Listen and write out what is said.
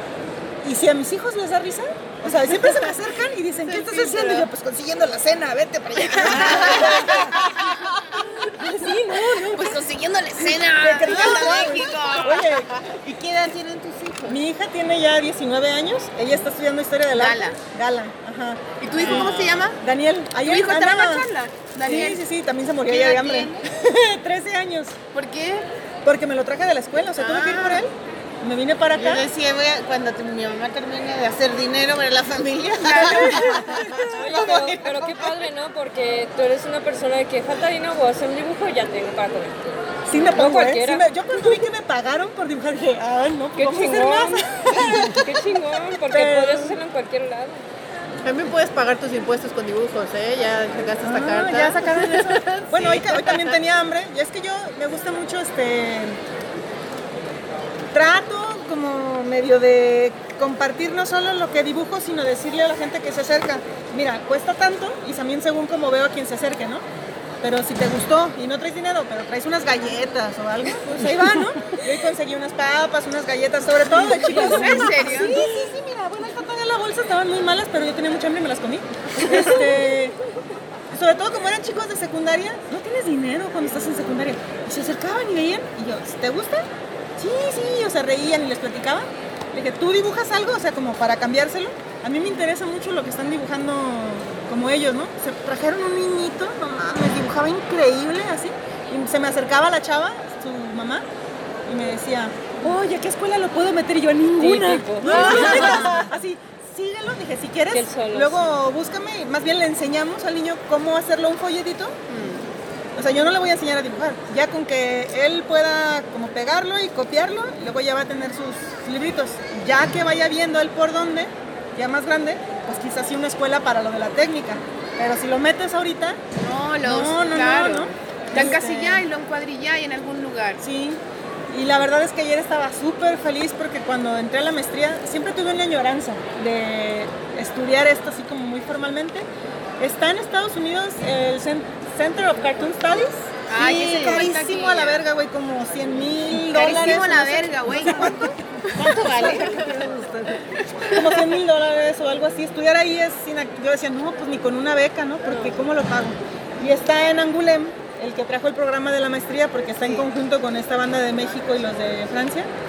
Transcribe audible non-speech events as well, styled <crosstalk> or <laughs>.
y si a mis hijos les da risa, o sea, siempre se me acercan y dicen, ¿qué estás haciendo? Y yo, pues consiguiendo la cena, vete para allá. <laughs> sí, no, no. Pues consiguiendo la. De que ¡Viva México! Oye, ¿Y qué edad tienen tus hijos? mi hija tiene ya 19 años, ella está estudiando historia del arte. Gala. Gala, ajá. ¿Y tu hijo cómo se llama? Daniel, ¿Tu hijo está en la charla? Daniel. Sí, sí, sí, también se murió ¿Qué ya de hambre. 13 <laughs> años, ¿Por qué? porque me lo traje de la escuela, o sea, tuve que ir por él. Me vine para Yo acá. decía, voy a- cuando te- mi mamá termine de hacer dinero para la familia. <laughs> <laughs> Oye, pero, pero qué padre, ¿no? Porque tú eres una persona que falta dinero, voy a hacer un dibujo y ya tengo para comer. Sí me pongo, ¿eh? Sí me- yo cuando vi que me pagaron por dibujar dije, ay, no, Qué vamos a hacer chingón. más. <laughs> Qué chingón, porque Pero- podrías hacerlo en cualquier lado. También puedes pagar tus impuestos con dibujos, ¿eh? Ya sacaste esta Ah, carta. ya sacaron eso. Bueno, hoy, hoy también tenía hambre. Y es que yo me gusta mucho este. Trato como medio de compartir no solo lo que dibujo, sino decirle a la gente que se acerca. Mira, cuesta tanto y también según como veo a quien se acerque, ¿no? Pero si te gustó y no traes dinero, pero traes unas galletas o algo, pues ahí va, ¿no? Yo conseguí unas papas, unas galletas, sobre todo de chicos. ¿En serio? Sí, sí, sí, mira, bueno, están en la bolsa, estaban muy malas, pero yo tenía mucha hambre y me las comí. Este, sobre todo como eran chicos de secundaria, no tienes dinero cuando estás en secundaria. Y se acercaban y veían, y yo, ¿te gusta? Sí, sí, o sea, reían y les platicaba. Le dije, ¿tú dibujas algo? O sea, como para cambiárselo. A mí me interesa mucho lo que están dibujando como ellos, ¿no? Se trajeron un niñito, no mames, dibujaba increíble así. Y se me acercaba la chava, su mamá, y me decía, oye, ¿a qué escuela lo puedo meter? Y yo, a ninguna. No, no, así, síguelo, dije, si quieres, luego búscame, más bien le enseñamos al niño cómo hacerlo un folletito. O sea, yo no le voy a enseñar a dibujar, ya con que él pueda como pegarlo y copiarlo, luego ya va a tener sus libritos. Ya que vaya viendo él por dónde, ya más grande, pues quizás sí una escuela para lo de la técnica. Pero si lo metes ahorita, No, los, No, no, no, claro. no. La Este- encasillá y lo encuadrillá en algún lugar. Sí, y la verdad es que ayer estaba súper feliz porque cuando entré a la maestría siempre tuve una añoranza de estudiar esto así como muy formalmente. Está en Estados Unidos el Cen- Center of Cartoon Studies. Ay, Sí, ese carísimo a la verga, güey, como 100 mil dólares. Carísimo o la no sé- verga, güey. ¿Cuánto? ¿Cuánto <laughs> vale? Como 100 mil dólares o algo así. Estudiar ahí es sin... Yo decía, no, pues ni con una beca, ¿no? Porque ¿cómo lo pago? Y está en Angoulême, el que trajo el programa de la maestría, porque está en conjunto con esta banda de México y los de Francia.